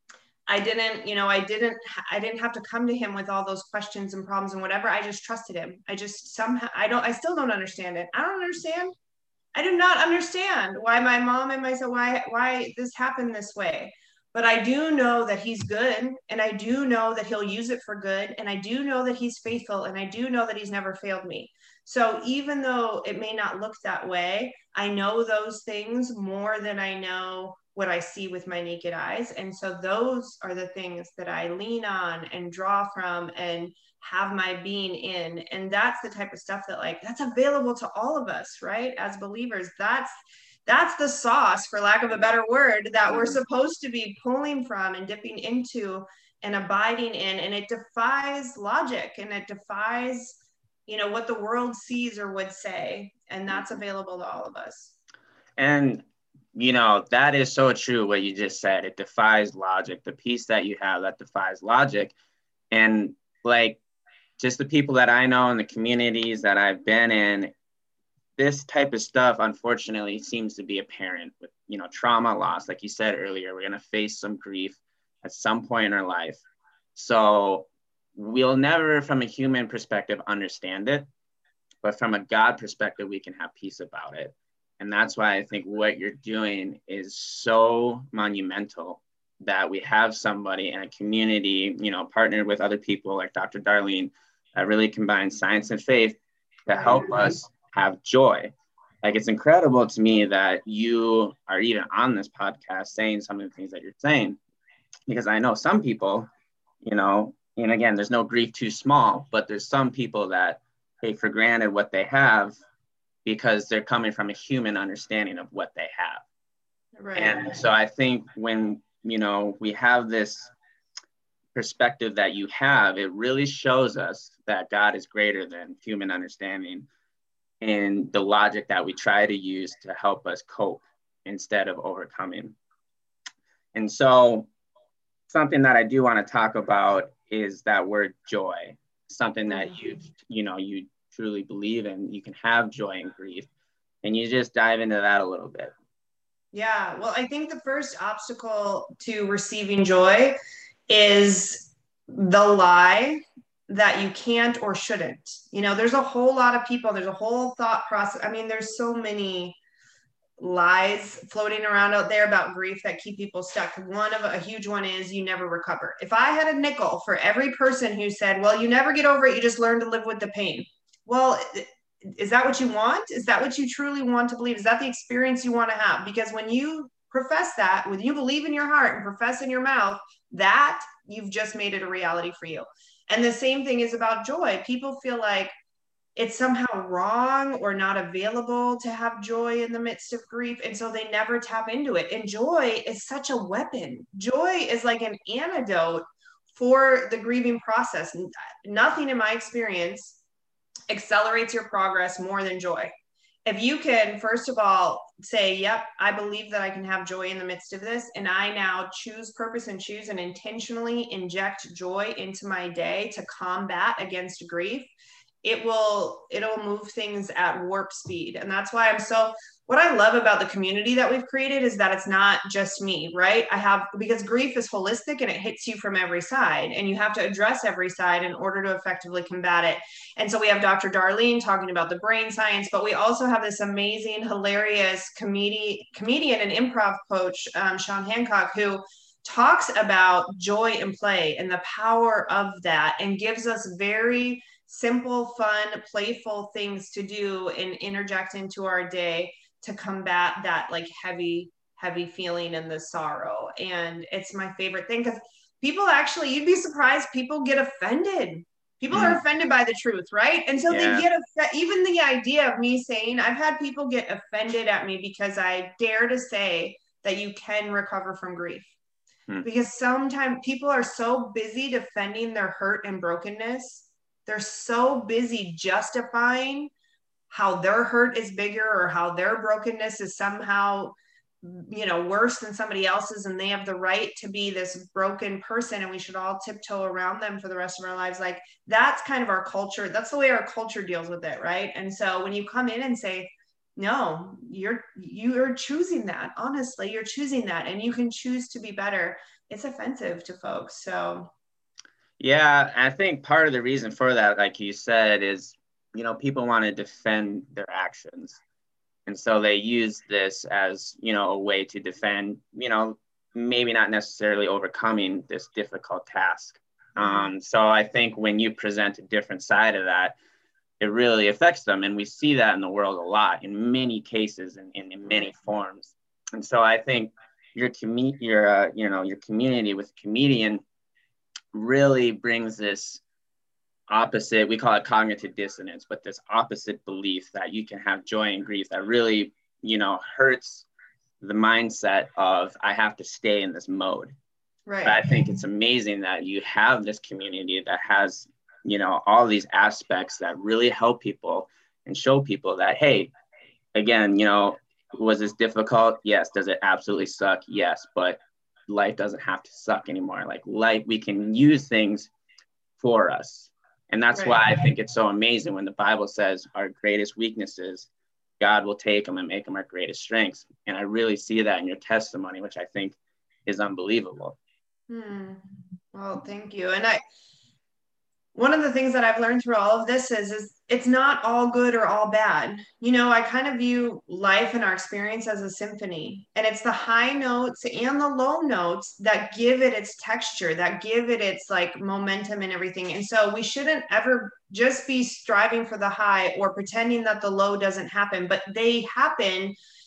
I didn't, you know, I didn't, I didn't have to come to him with all those questions and problems and whatever. I just trusted him. I just somehow, I don't, I still don't understand it. I don't understand. I do not understand why my mom and myself, why, why this happened this way. But I do know that he's good and I do know that he'll use it for good. And I do know that he's faithful and I do know that he's never failed me. So even though it may not look that way, I know those things more than I know what I see with my naked eyes. And so those are the things that I lean on and draw from and have my being in. And that's the type of stuff that like that's available to all of us, right? As believers, that's that's the sauce for lack of a better word that we're mm-hmm. supposed to be pulling from and dipping into and abiding in and it defies logic and it defies you know what the world sees or would say and that's mm-hmm. available to all of us and you know, that is so true what you just said. It defies logic. The peace that you have that defies logic. And like just the people that I know and the communities that I've been in, this type of stuff unfortunately seems to be apparent with, you know, trauma loss. Like you said earlier, we're going to face some grief at some point in our life. So we'll never, from a human perspective, understand it. But from a God perspective, we can have peace about it. And that's why I think what you're doing is so monumental that we have somebody in a community, you know, partnered with other people like Dr. Darlene that really combines science and faith to help us have joy. Like it's incredible to me that you are even on this podcast saying some of the things that you're saying, because I know some people, you know, and again, there's no grief too small, but there's some people that take for granted what they have because they're coming from a human understanding of what they have. Right. And so I think when, you know, we have this perspective that you have, it really shows us that God is greater than human understanding and the logic that we try to use to help us cope instead of overcoming. And so something that I do want to talk about is that word joy, something that mm. you you know you truly believe in, you can have joy and grief. And you just dive into that a little bit. Yeah, well, I think the first obstacle to receiving joy is the lie that you can't or shouldn't. You know, there's a whole lot of people, there's a whole thought process. I mean, there's so many lies floating around out there about grief that keep people stuck. One of a huge one is you never recover. If I had a nickel for every person who said, "Well, you never get over it, you just learn to live with the pain." well is that what you want is that what you truly want to believe is that the experience you want to have because when you profess that when you believe in your heart and profess in your mouth that you've just made it a reality for you and the same thing is about joy. People feel like it's somehow wrong or not available to have joy in the midst of grief and so they never tap into it. And joy is such a weapon. Joy is like an antidote for the grieving process. Nothing in my experience accelerates your progress more than joy. If you can, first of all, say, Yep, I believe that I can have joy in the midst of this, and I now choose purpose and choose and intentionally inject joy into my day to combat against grief, it will it'll move things at warp speed. And that's why I'm so what I love about the community that we've created is that it's not just me, right? I have because grief is holistic and it hits you from every side, and you have to address every side in order to effectively combat it. And so we have Dr. Darlene talking about the brain science, but we also have this amazing, hilarious comedian, comedian and improv coach, um, Sean Hancock, who talks about joy and play and the power of that and gives us very simple, fun, playful things to do and interject into our day to combat that like heavy heavy feeling and the sorrow and it's my favorite thing because people actually you'd be surprised people get offended people mm. are offended by the truth right and so yeah. they get offended even the idea of me saying i've had people get offended at me because i dare to say that you can recover from grief mm. because sometimes people are so busy defending their hurt and brokenness they're so busy justifying how their hurt is bigger or how their brokenness is somehow you know worse than somebody else's and they have the right to be this broken person and we should all tiptoe around them for the rest of our lives. Like that's kind of our culture. That's the way our culture deals with it right? And so when you come in and say no you're you're choosing that honestly you're choosing that and you can choose to be better it's offensive to folks. So yeah i think part of the reason for that like you said is you know people want to defend their actions. And so they use this as you know a way to defend you know maybe not necessarily overcoming this difficult task. Um, so i think when you present a different side of that it really affects them. And we see that in the world a lot in many cases and in, in, many forms. And so i think your commu- your uh, you know your community with comedian really brings this opposite we call it cognitive dissonance but this opposite belief that you can have joy and grief that really you know hurts the mindset of i have to stay in this mode. Right. But i think it's amazing that you have this community that has you know all these aspects that really help people and show people that hey again you know was this difficult? Yes. Does it absolutely suck? Yes. But life doesn't have to suck anymore. Like life we can use things for us and that's right. why I think it's so amazing when the Bible says our greatest weaknesses, God will take them and make them our greatest strengths. And I really see that in your testimony, which I think is unbelievable. Hmm. Well, thank you. And I, one of the things that I've learned through all of this is, is it's not all good or all bad. You know, I kind of view life and our experience as a symphony, and it's the high notes and the low notes that give it its texture, that give it its like momentum and everything. And so we shouldn't ever just be striving for the high or pretending that the low doesn't happen, but they happen